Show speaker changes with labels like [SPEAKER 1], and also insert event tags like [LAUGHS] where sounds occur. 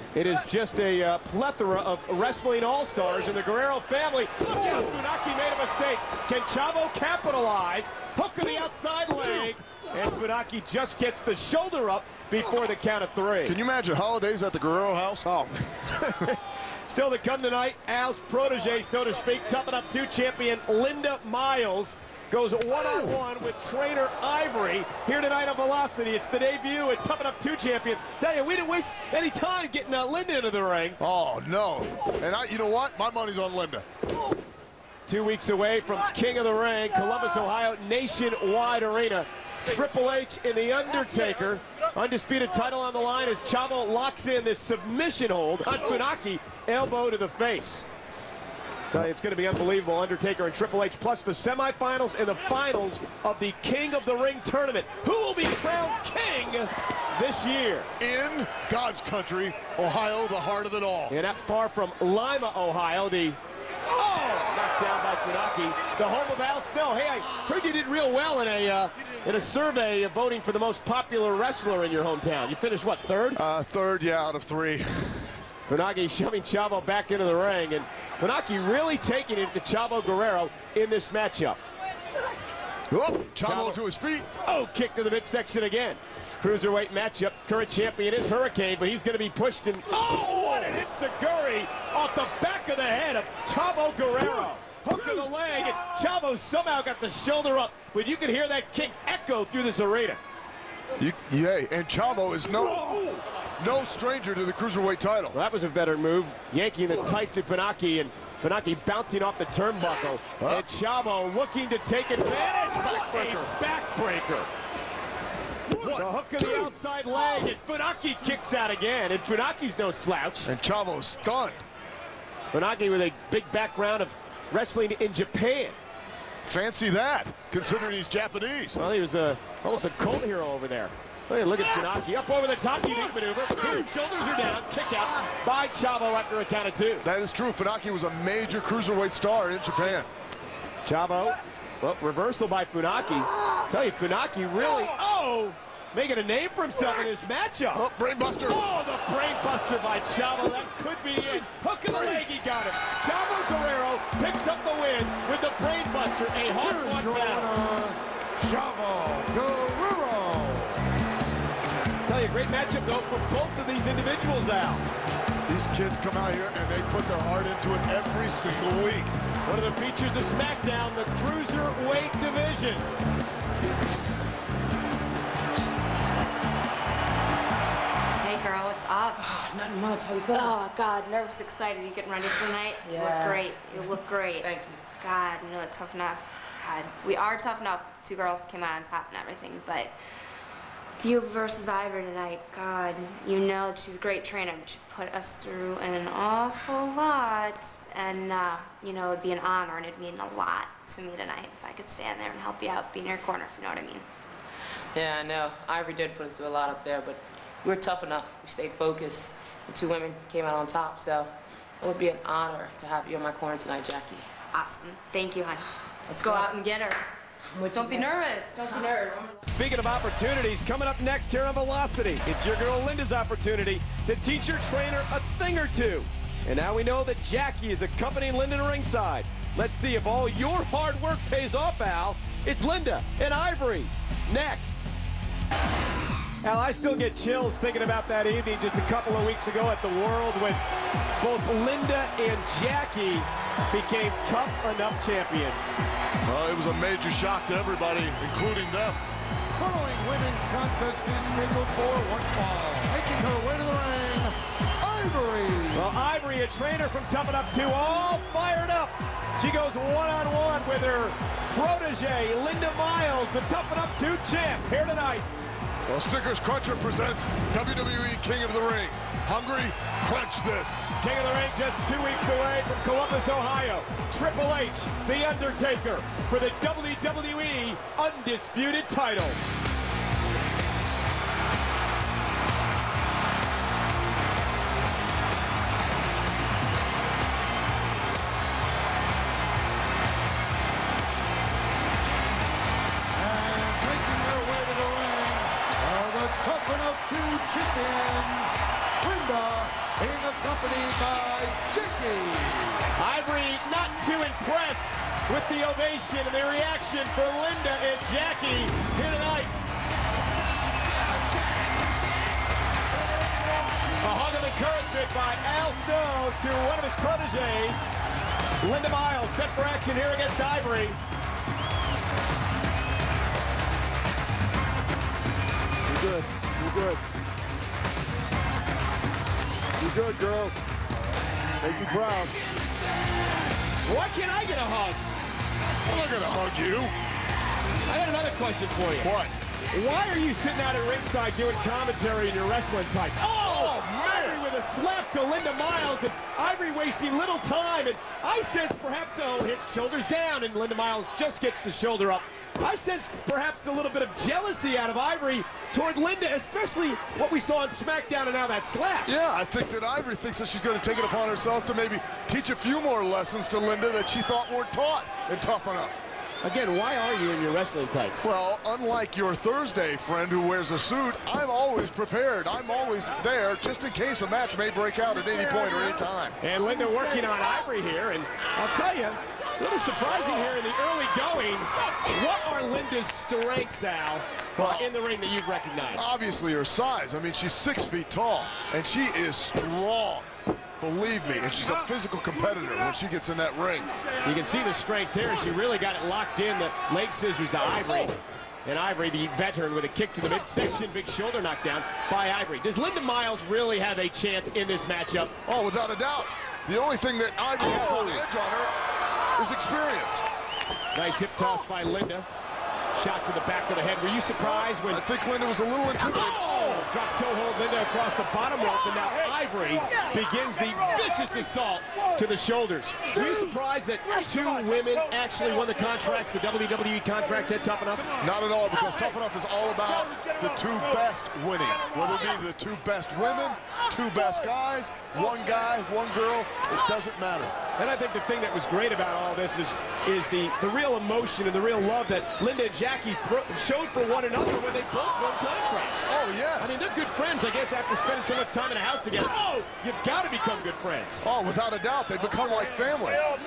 [SPEAKER 1] It is just a uh, plethora of wrestling all-stars in the Guerrero family. Look out, Funaki made a mistake. Can Chavo capitalize? Hook of the outside leg. And Funaki just gets the shoulder up before the count of three.
[SPEAKER 2] Can you imagine holidays at the Guerrero house?
[SPEAKER 1] Oh. [LAUGHS] Still to come tonight, Al's protege, so to speak, Tough Enough 2 champion Linda Miles goes one-on-one with trainer Ivory here tonight on Velocity. It's the debut at Tough Enough 2 champion. Tell you, we didn't waste any time getting uh, Linda into the ring.
[SPEAKER 2] Oh, no. And I, you know what? My money's on Linda.
[SPEAKER 1] Two weeks away from King of the Ring, Columbus, Ohio, nationwide arena. Triple H and The Undertaker. Undisputed title on the line as Chavo locks in this submission hold on Funaki, elbow to the face. Tell you, it's going to be unbelievable. Undertaker and Triple H, plus the semifinals and the finals of the King of the Ring tournament. Who will be crowned king this year?
[SPEAKER 2] In God's country, Ohio, the heart of it all.
[SPEAKER 1] And not far from Lima, Ohio, the Oh, knocked down by Funaki, the home of Al Snow. Hey, I heard you did real well in a uh, in a survey of voting for the most popular wrestler in your hometown. You finished what third?
[SPEAKER 2] Uh, third, yeah, out of three.
[SPEAKER 1] Funaki shoving Chavo back into the ring, and Funaki really taking it to Chavo Guerrero in this matchup.
[SPEAKER 2] Oh, Chavo to his feet.
[SPEAKER 1] Oh, kick to the midsection again. Cruiserweight matchup. Current champion is Hurricane, but he's going to be pushed in. Oh, oh what an Enzuigiri off the back of the head of Chavo Guerrero. Hook of the leg, and Chavo somehow got the shoulder up, but you can hear that kick echo through this arena.
[SPEAKER 2] You, yeah, and Chavo is no no stranger to the cruiserweight title.
[SPEAKER 1] Well, that was a veteran move, yanking the tights at Funaki, and Funaki bouncing off the turnbuckle.
[SPEAKER 2] Huh?
[SPEAKER 1] And Chavo looking to take advantage.
[SPEAKER 2] Backbreaker.
[SPEAKER 1] Backbreaker.
[SPEAKER 2] One,
[SPEAKER 1] The hook of the outside leg, and Funaki kicks out again, and Funaki's no slouch.
[SPEAKER 2] And Chavo's stunned.
[SPEAKER 1] Funaki with a big background of wrestling in Japan.
[SPEAKER 2] Fancy that, considering he's Japanese.
[SPEAKER 1] Well, he was a, almost a cult hero over there. Look at, look at Funaki up over the top, unique maneuver. Shoulders are down, kick out by Chavo after a count of two.
[SPEAKER 2] That is true. Funaki was a major cruiserweight star in Japan.
[SPEAKER 1] Chavo, well, reversal by Funaki. Tell you, Funaki really, oh, oh! making a name for himself in this matchup.
[SPEAKER 2] Oh, brainbuster.
[SPEAKER 1] Oh, the brainbuster by Chavo. That could be it. Hook of the leg, he got it. Chavo Guerrero picks up the win with the brainbuster. A hard-fought
[SPEAKER 3] your
[SPEAKER 1] battle.
[SPEAKER 3] Chavo Guerrero.
[SPEAKER 1] Tell you, great matchup, though, for both of these individuals, Al.
[SPEAKER 2] These kids come out here and they put their heart into it every single week.
[SPEAKER 1] One of the features of SmackDown, the Cruiserweight Division.
[SPEAKER 4] Hey girl, what's up? [SIGHS]
[SPEAKER 5] Ah, Nothing much. How you feeling?
[SPEAKER 4] Oh God, nervous, excited. You getting ready for tonight?
[SPEAKER 5] Yeah.
[SPEAKER 4] You look great. You look [LAUGHS] great.
[SPEAKER 5] Thank you.
[SPEAKER 4] God, you know that tough enough. God, we are tough enough. Two girls came out on top and everything, but you versus Ivory tonight. God, you know that she's a great trainer. She put us through an awful lot, and uh, you know it'd be an honor and it'd mean a lot to me tonight if I could stand there and help you out, be in your corner, if you know what I mean.
[SPEAKER 5] Yeah, I know. Ivory did put us through a lot up there, but we were tough enough. We stayed focused. The two women came out on top, so it would be an honor to have you in my corner tonight, Jackie.
[SPEAKER 4] Awesome. Thank you, hon. Let's
[SPEAKER 5] Let's
[SPEAKER 4] go
[SPEAKER 5] go.
[SPEAKER 4] out and get her.
[SPEAKER 5] What
[SPEAKER 4] Don't be nervous. Don't be nervous.
[SPEAKER 1] Speaking of opportunities, coming up next here on Velocity, it's your girl Linda's opportunity to teach your trainer a thing or two. And now we know that Jackie is accompanying Linda to ringside. Let's see if all your hard work pays off, Al. It's Linda and Ivory next. Al, I still get chills thinking about that evening just a couple of weeks ago at the World when both Linda and Jackie became tough enough champions.
[SPEAKER 2] Uh, it was a major shock to everybody, including them.
[SPEAKER 3] Following women's contest is scheduled for one fall. Making her way to the ring, Ivory.
[SPEAKER 1] Well, Ivory, a trainer from Tough Enough 2, all fired up. She goes one-on-one with her protege, Linda Miles, the Tough Enough 2 champ, here tonight.
[SPEAKER 2] Well, Snickers Cruncher presents WWE King of the Ring. Hungry? Crunch this.
[SPEAKER 1] King of the Ring just two weeks away from Columbus, Ohio. Triple H, The Undertaker, for the WWE Undisputed title.
[SPEAKER 3] Accompanied by Jackie.
[SPEAKER 1] Ivory not too impressed with the ovation and the reaction for Linda and Jackie here tonight. A hug of encouragement by Al Snow to one of his proteges. Linda Miles set for action here against Ivory.
[SPEAKER 2] You're good. You're good. You're good, girls. Make me proud.
[SPEAKER 1] Why can't I get a hug?
[SPEAKER 2] I'm not gonna hug you.
[SPEAKER 1] I got another question for you.
[SPEAKER 2] What?
[SPEAKER 1] Why are you sitting out at ringside doing commentary in your wrestling tights? Oh, oh Ivory with a slap to Linda Miles, and Ivory wasting little time, and I sense perhaps they'll hit shoulders down, and Linda Miles just gets the shoulder up. I sense perhaps a little bit of jealousy out of Ivory toward Linda, especially what we saw on SmackDown and now that slap.
[SPEAKER 2] Yeah, I think that Ivory thinks that she's going to take it upon herself to maybe teach a few more lessons to Linda that she thought weren't taught and Tough Enough.
[SPEAKER 1] Again, why are you in your wrestling tights?
[SPEAKER 2] Well, unlike your Thursday friend who wears a suit, I'm always prepared. I'm always there just in case a match may break out at any point or any time.
[SPEAKER 1] And Linda working on Ivory here, and I'll tell you, a little surprising here in the early going. What are Linda's strengths, Al, uh, in the ring that you'd recognize?
[SPEAKER 2] Obviously her size. I mean, she's six feet tall, and she is strong. Believe me, and she's a physical competitor when she gets in that ring.
[SPEAKER 1] You can see the strength there. She really got it locked in. The leg scissors to Ivory. And Ivory, the veteran, with a kick to the midsection. Big shoulder knockdown by Ivory. Does Linda Miles really have a chance in this matchup?
[SPEAKER 2] Oh, without a doubt. The only thing that Ivory has on the edge on her is experience.
[SPEAKER 1] Nice hip toss by Linda. Shot to the back of the head. Were you surprised when...
[SPEAKER 2] I think Linda was a little intimidated.
[SPEAKER 1] Oh! Drop toe hold Linda across the bottom rope, and now Ivory begins the vicious assault to the shoulders. Were you surprised that two women actually won the contracts, the WWE contracts at Tough Enough?
[SPEAKER 2] Not at all, because Tough Enough is all about the two best winning. Whether it be the two best women, two best guys, one guy, one girl, it doesn't matter.
[SPEAKER 1] And I think the thing that was great about all this is is the, the real emotion and the real love that Linda and Jackie showed for one another when they both won contracts.
[SPEAKER 2] Oh, yes.
[SPEAKER 1] I mean, they're good friends, I guess, after spending so much time in a house together. Oh, you've got to become good friends.
[SPEAKER 2] Oh, without a doubt, they become like family.